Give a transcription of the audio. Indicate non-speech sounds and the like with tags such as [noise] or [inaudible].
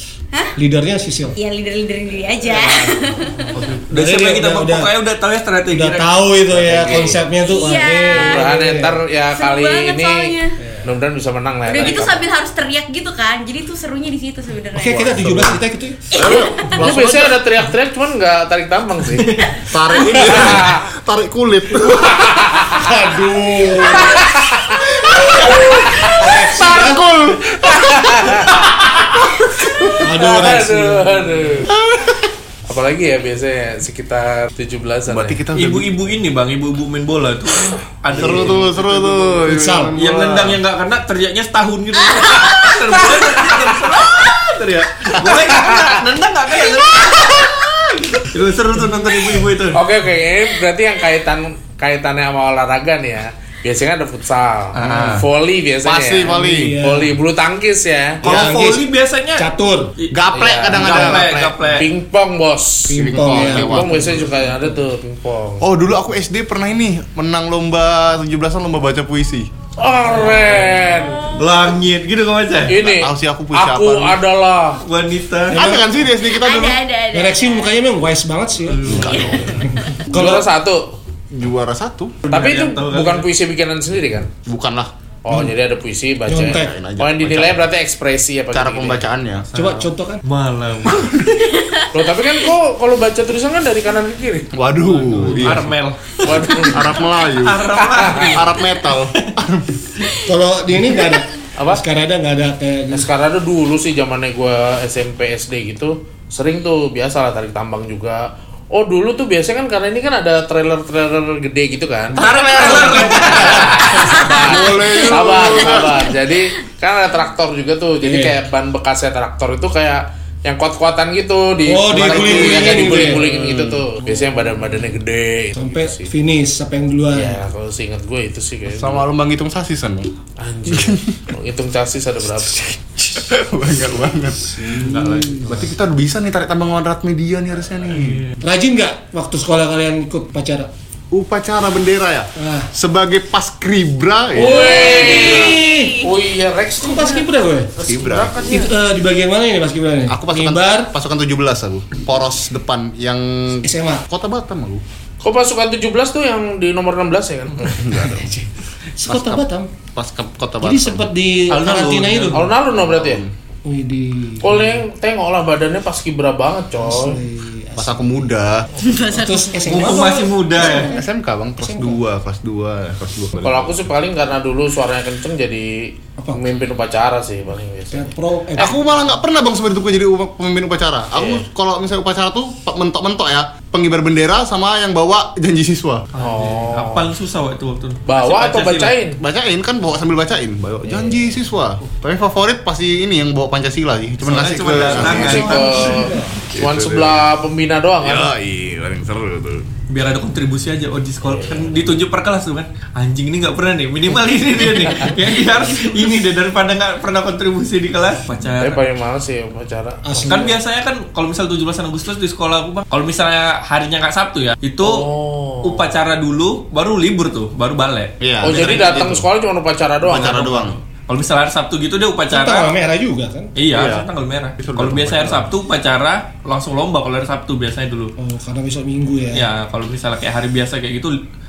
Hah? Leadernya Sisil Ya leader-leader diri aja. udah siapa Udah, kita udah, Bang? udah. pokoknya udah tahu ya strategi Udah tahu itu ya konsepnya tuh wah, Iya. ini. Mudah-mudahan ya, ntar ya Seru kali banget ini soalnya. mudah-mudahan bisa menang lah. ya, [laughs] Udah tarik gitu tambang. sambil harus teriak gitu kan. Jadi tuh serunya di situ sebenarnya. Oke kita 17 kita gitu Iya. Lu biasanya ada teriak-teriak cuman nggak tarik tambang sih. Tarik [laughs] ini. Tarik kulit. Aduh Tarkul. Aduh Rex aduh, aduh. Apalagi ya biasanya sekitar 17-an. Berarti ya. kita udah ibu-ibu ini Bang ibu-ibu main bola tuh ada seru tuh, seru tuh. Futsal. yang nendang yang nggak kena teriaknya setahun [laughs] gitu [laughs] Terboleh, terboleh, teriak boleh nggak kena nendang nggak kena [laughs] nendang. itu Oh, seru tuh nonton ibu-ibu itu Oke oke, ini berarti yang kaitan kaitannya sama olahraga nih ya. biasanya ada futsal, Hmm, Ah. volley biasanya, ya. Pasti volley. Iya. volley bulu tangkis ya, Kalau Iya, volley guys. biasanya Catur. Gaplek Iya, kadang ada. gaplek, gaplek. pingpong bos, Pingpong, ya. pingpong biasanya juga ada tuh pingpong. Oh dulu aku SD pernah ini menang lomba 17-an lomba baca puisi. Oh, keren. Langit gitu kok aja. Ini Nggak tahu sih aku puisi aku apa. adalah Wanita. Ada kan sih di SD kita dulu? ada ada ada Ereksi mukanya memang wise banget sih. kalau Kalau satu. Juara satu, Tapi itu yang tahu kan? bukan puisi bikinan sendiri kan? bukanlah Oh, jadi ada puisi baca. Nyontek. Oh, yang dinilai berarti ekspresi apa cara gitu-gitu ya? pembacaannya. coba kan. contohkan. [laughs] Malam. Loh, tapi kan kok kalau baca tulisan kan dari kanan ke kiri. Waduh, iya. Armel. Waduh. Arab Melayu, Arab metal. Kalau di ini nggak ada. Apa? Sekarang ada nggak ada kayak gitu. Nah, sekarang ada dulu sih zamannya gua SMP SD gitu, sering tuh biasa lah tarik tambang juga. Oh dulu tuh biasanya kan karena ini kan ada trailer-trailer gede gitu kan. Boleh yuk. sabar sabar jadi kan ada traktor juga tuh jadi Iya. kayak ban bekasnya traktor itu kayak yang kuat-kuatan gitu di Oh, mana itu, diguling-gulingin ya, kayak gitu ya. diguling-gulingin gitu tuh biasanya badan-badannya gede sampai gitu sih. finish siapa yang duluan? ya kalau seingat gue itu sih kayak Sama lomba ngitung sasisan. Bang. anjir [laughs] hitung chassis ada berapa Banyak banget. Hmm. Berarti kita udah bisa nih tarik tambang warat media nih harusnya nih. Rajin nggak waktu sekolah kalian ikut pacara? Upacara bendera ya. Ah. Oh, iya. Sebagai paskribra ya. Wih, oh iya Rex tuh Itu pas kibra gue. Kibra. Itu, eh, di bagian mana ini pas kibra Oh, ini? iya. Aku pasukan Ngibar, pasukan 17 aku. Poros depan yang SMA. Kota Batam aku. Kok pasukan 17 tuh yang di nomor 16 ya [laughs] kan? sekota Batam. Pas ke Kota Batam. Jadi sempat di Alun-alun. karantina itu. Alun-alun dong berarti ya? Wih di. Oh, yang tengok lah badannya pas kibra banget coy pas aku muda. Terus SMA. Mumpung masih muda ya. SMK Bang, kelas 2, kelas 2, kelas 2. Kalau aku sih paling karena dulu suaranya kenceng jadi Apa? pemimpin upacara sih paling biasa. Pro. Eh, aku malah nggak pernah bang sebenarnya gue jadi upa- pemimpin upacara. Aku Iya. kalau misalnya upacara tuh pe- mentok-mentok ya, pengibar bendera sama yang bawa janji siswa. Oh. Apal susah waktu waktu. Bawa atau Pancasila. bacain? Bacain kan bawa sambil bacain, bawa janji siswa. Tapi favorit pasti ini yang bawa Pancasila sih, cuman Soalnya ngasih cuma ke datang, ngasih Masih kan? ke- ke eh, Gitu cuman sebelah pembina doang kan. iya, paling seru tuh. biar ada kontribusi aja oh di sekolah kan ditunjuk per kelas tuh kan anjing ini nggak pernah nih minimal ini dia [laughs] nih yang dia harus ini deh daripada nggak pernah kontribusi di kelas Tapi pacar paling males sih upacara. asli. kan biasanya kan kalau misal 17 Agustus di sekolah aku Bang, kalau misalnya harinya nggak Sabtu ya itu Oh. upacara dulu baru libur tuh baru balik Iya. Oh jadi Biasanya datang gitu. sekolah cuma upacara doang. kan? Upacara doang. kalau misalnya hari Sabtu gitu dia Kan tanggal upacara merah juga kan? Iya. Iya, harusnya tanggal merah. Itu Kalau udah biasanya hari tanggal Sabtu upacara langsung lomba kalau hari Sabtu biasanya dulu. Oh, karena besok minggu ya. Ya, kalau misalnya kayak hari biasa kayak gitu